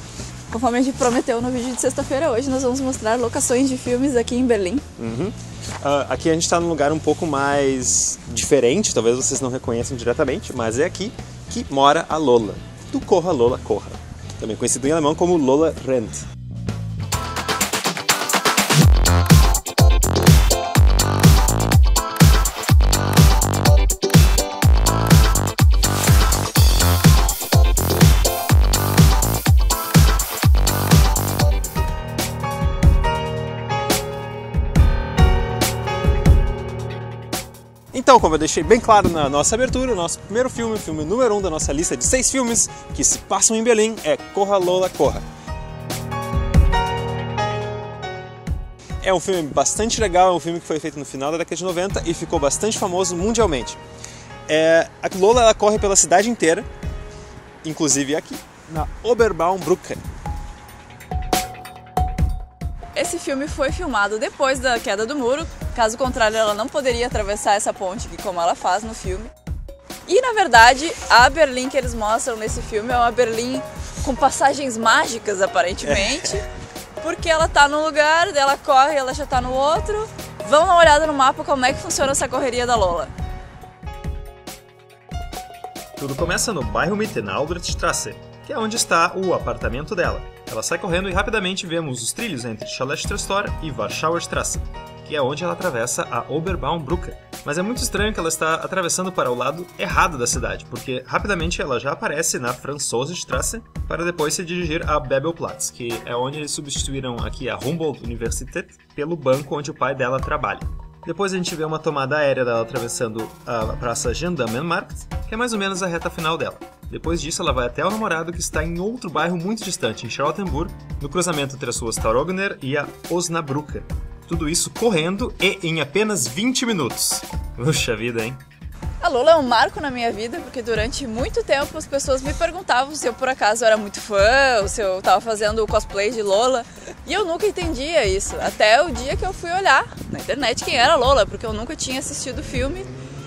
Conforme a gente prometeu no vídeo de sexta-feira, hoje nós vamos mostrar locações de filmes aqui em Berlim. Uhum. Uh, aqui a gente está num lugar um pouco mais diferente, talvez vocês não reconheçam diretamente, mas é aqui que mora a Lola, do Corra Lola Corra, também conhecido em alemão como Lola Rent. Então, como eu deixei bem claro na nossa abertura, o nosso primeiro filme, o filme número um da nossa lista de seis filmes que se passam em Berlim, é Corra Lola Corra. É um filme bastante legal, é um filme que foi feito no final da década de 90 e ficou bastante famoso mundialmente. É, a Lola ela corre pela cidade inteira, inclusive aqui, na Oberbaumbrücke. Esse filme foi filmado depois da queda do muro, caso contrário, ela não poderia atravessar essa ponte como ela faz no filme. E na verdade, a Berlim que eles mostram nesse filme é uma Berlim com passagens mágicas, aparentemente, porque ela tá num lugar, ela corre, ela já tá no outro. Vamos dar uma olhada no mapa como é que funciona essa correria da Lola. Tudo começa no bairro Mitte, na Albrechtstrasse, que é onde está o apartamento dela. Ela sai correndo e rapidamente vemos os trilhos entre Schallestrasse e Warschauerstrasse, que é onde ela atravessa a Oberbaumbrücke. Mas é muito estranho que ela está atravessando para o lado errado da cidade, porque rapidamente ela já aparece na Franzosenstrasse para depois se dirigir a Bebelplatz, que é onde eles substituíram aqui a Humboldt Universität pelo banco onde o pai dela trabalha. Depois a gente vê uma tomada aérea dela atravessando a praça Gendarmenmarkt, que é mais ou menos a reta final dela. Depois disso, ela vai até o namorado que está em outro bairro muito distante, em Charlottenburg, no cruzamento entre as ruas Taurogner e a Osnabrücke. Tudo isso correndo e em apenas 20 minutos. Puxa vida, hein? A Lola é um marco na minha vida, porque durante muito tempo as pessoas me perguntavam se eu por acaso era muito fã, ou se eu estava fazendo o cosplay de Lola. E eu nunca entendia isso, até o dia que eu fui olhar na internet quem era Lola, porque eu nunca tinha assistido o filme